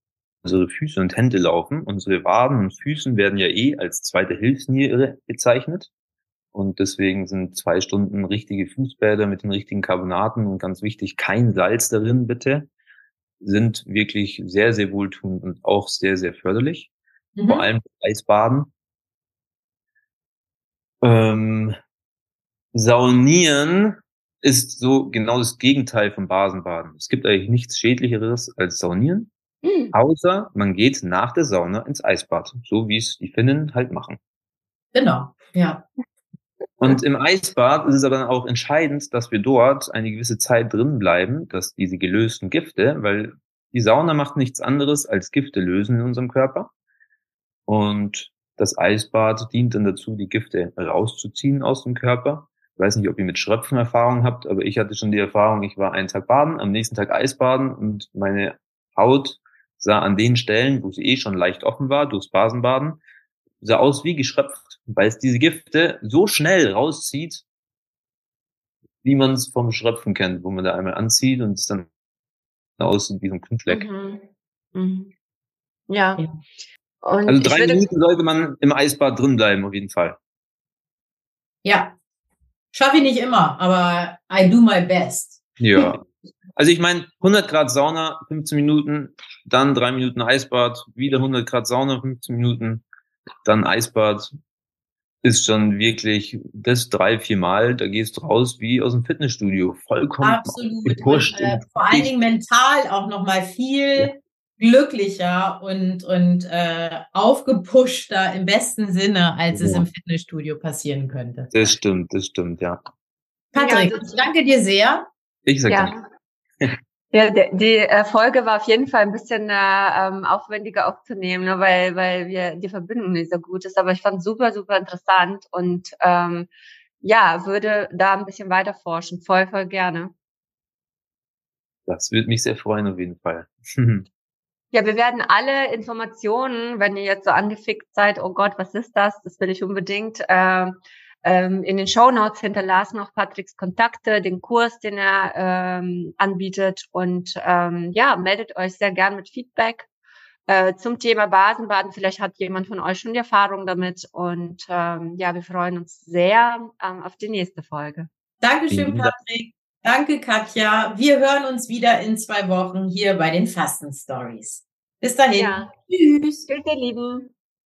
unsere Füße und Hände laufen. Unsere Waden und Füßen werden ja eh als zweite Hilfsniere bezeichnet. Und deswegen sind zwei Stunden richtige Fußbäder mit den richtigen Carbonaten und ganz wichtig, kein Salz darin bitte, sind wirklich sehr, sehr wohltuend und auch sehr, sehr förderlich mhm. vor allem Eisbaden. Ähm, Saunieren ist so genau das Gegenteil von Basenbaden. Es gibt eigentlich nichts Schädlicheres als Saunieren, mhm. außer man geht nach der Sauna ins Eisbad, so wie es die Finnen halt machen. Genau, ja. Und im Eisbad ist es aber dann auch entscheidend, dass wir dort eine gewisse Zeit drin bleiben, dass diese gelösten Gifte, weil die Sauna macht nichts anderes als Gifte lösen in unserem Körper. Und das Eisbad dient dann dazu, die Gifte rauszuziehen aus dem Körper. Ich weiß nicht, ob ihr mit Schröpfen Erfahrung habt, aber ich hatte schon die Erfahrung, ich war einen Tag baden, am nächsten Tag Eisbaden und meine Haut sah an den Stellen, wo sie eh schon leicht offen war, durchs Basenbaden, sah aus wie geschröpft, weil es diese Gifte so schnell rauszieht, wie man es vom Schröpfen kennt, wo man da einmal anzieht und es dann aussieht wie so ein Knutfleck. Mhm. Mhm. Ja. ja. Und also drei Minuten sollte man im Eisbad drin bleiben, auf jeden Fall. Ja. Schaffe ich nicht immer, aber I do my best. Ja. Also ich meine, 100 Grad Sauna, 15 Minuten, dann drei Minuten Eisbad, wieder 100 Grad Sauna, 15 Minuten, dann Eisbad. Ist schon wirklich das drei, vier Mal, da gehst du raus wie aus dem Fitnessstudio, vollkommen Absolut. Und, äh, vor allen Dingen mental auch nochmal viel ja glücklicher und, und äh, aufgepushter im besten Sinne, als ja. es im Fitnessstudio passieren könnte. Das stimmt, das stimmt, ja. Patrick, ja, ich danke dir sehr. Ich sage ja. Ja, die, äh, Folge war auf jeden Fall ein bisschen äh, ähm, aufwendiger aufzunehmen, ne, weil, weil wir die Verbindung nicht so gut ist. Aber ich fand super, super interessant und ähm, ja, würde da ein bisschen weiter forschen. Voll, voll gerne. Das würde mich sehr freuen, auf jeden Fall. Ja, wir werden alle Informationen, wenn ihr jetzt so angefickt seid, oh Gott, was ist das? Das will ich unbedingt. Äh, ähm, in den Show Notes hinterlassen auch Patricks Kontakte, den Kurs, den er ähm, anbietet. Und ähm, ja, meldet euch sehr gern mit Feedback äh, zum Thema Basenbaden. Vielleicht hat jemand von euch schon die Erfahrung damit. Und ähm, ja, wir freuen uns sehr ähm, auf die nächste Folge. Dankeschön, Patrick. Danke, Katja. Wir hören uns wieder in zwei Wochen hier bei den Fasten Stories. Bis dahin. Ja. Tschüss. Tschüss, ihr Lieben.